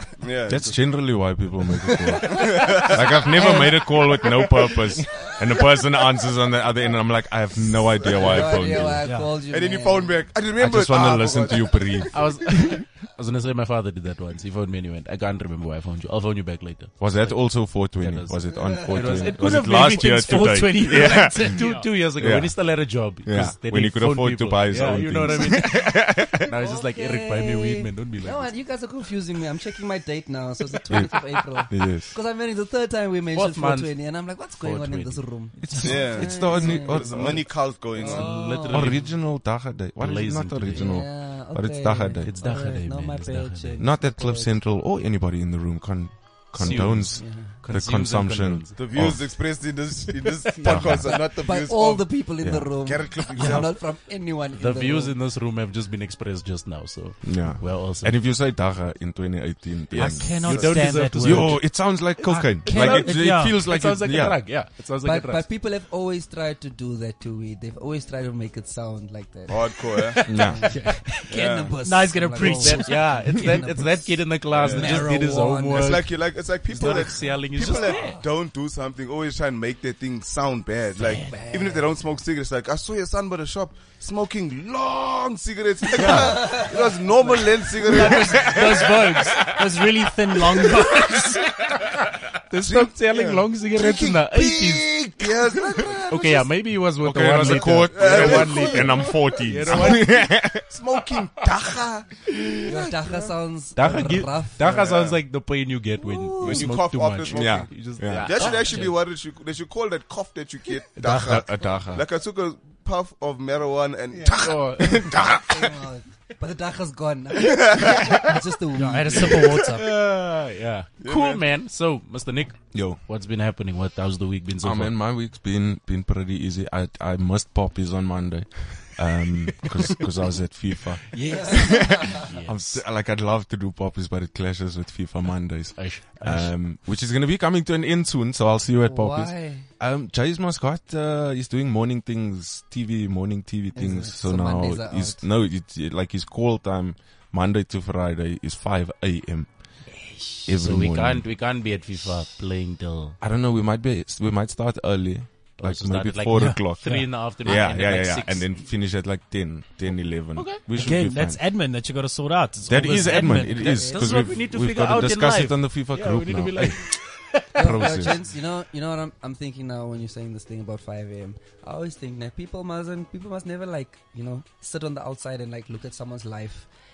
yeah. That's generally why people make a call. like I've never made a call with no purpose, and the person answers on the other end, and I'm like, I have no idea why I No phoned idea why you. I called you. and then you man. phone back. I I remember. Ah, uh, just want to listen to you breathe. I was I was gonna say my father did that once. He phoned me and he went, I can't remember why I phoned you. I'll phone you back later. Was that also That 420? was- Was it on 420? was- it could was have it been last written year for today? 420. Yeah. two two years ago Yeah. when he still had a job. 'cause Yeah. then When he could phoned afford to people. buy his yeah, own you know what I mean. now he's just like Eric, buy me weed, man. Don't be No, like. you guys are confusing me. I'm checking my date now, so it's the 20th of April. Yes. Because I'm married the third time we mentioned Fourth month. 420, and I'm like, what's going on in this room? Yeah. It's the only, or, There's a money cult going on. Oh, Literally, original Dagaday. What is Blazing it? Not original, Yeah, okay. but it's Dagaday. it's Dagger Alright, Day, now man. my It's pay Dagger Day. check. Not that Club Central or anybody in the room can condones the Consumes and consumption. condones. The views of- expressed in this in this podcast are not the by views all of the people in Yeah. the room. Garrett Cliff Yeah, himself. not from anyone. The in the views room. in this room have just been expressed just now, so Yeah. we're also. And if you say daga in 2018, I PM, cannot You don't stand deserve that to word. say yo, it sounds like cocaine. Like it, it- it yeah. feels it like sounds it- like yeah. a drug, yeah. It sounds like But, a drug. but people have always tried to do that to weed. They've always tried to make it sound like that. hardcore. eh? Yeah. Cannabis. Now he's gonna I'm like, preach oh, That- yeah, it's that it's that kid in the class that just did his Marijuana. homework. It's like you like it's like people not that excelling, it's people just that there. don't do something always try and make their thing sound bad. Like even if they don't smoke cigarettes, like I saw your son by the shop smoking long cigarettes. Like, it was normal length cigarettes. Those bogues. Those really thin, long bogues. they stopped selling yeah. long cigarettes in the eighties. Big, yes. Like, man, Okay, yeah, maybe it was with Okay, the I one was a liter. court The one liter. and I'm 40. The one liter. smoking dacha. Your dacha sounds Dacha, gi- rough. Dacha sounds like the pain you get when you, you smoke cough too after much. smoking. Yeah. You just, Yeah. yeah. That should actually be what it should, they should call that cough that you get Daga, Ah. dacha. a uh, daga. Like I took a puff of marijuana and dacha. Oh, Oh, but the dacha's gone. it's just the weed. I had a sip of water. uh, yeah. Cool, man. So, Mr. Nick, Yo. what's been happening? What how's the week been so Oh far? man, my week's been been pretty easy. I I missed poppies on Monday, um, because I was at FIFA. I'm s- like I'd love to do poppies, but it clashes with FIFA Mondays, Uh, Aish, aish. um, which is gonna be coming to an end soon. So I'll see you at poppies. Why? Um, Jay's mascot, uh, he's doing morning things, TV, morning TV things. it? So, So now Mondays are he's, out. no, it's uh, like his call time, Monday to Friday is 5 a.m. Every so we morning. can't we can't be at FIFA playing till I don't know, we might be, we might start early, like so start maybe at like 4 yeah, o'clock. three yeah. in the afternoon. Yeah, and yeah, then yeah, like yeah. six. and then finish at like 10, 10, 11. Okay. We should Again, be fine. that's admin that you got to sort out. It's That all this is admin. It is That's because what we've, we need to we've figure got out to in discuss life. it on the FIFA yeah, group we need now. to be like, Yo, yo, Process. gents, you know, you know what I'm, I'm thinking now when you're saying this thing about 5 a.m. I always think that people mustn't, people must never like, you know, sit on the outside and like look at someone's life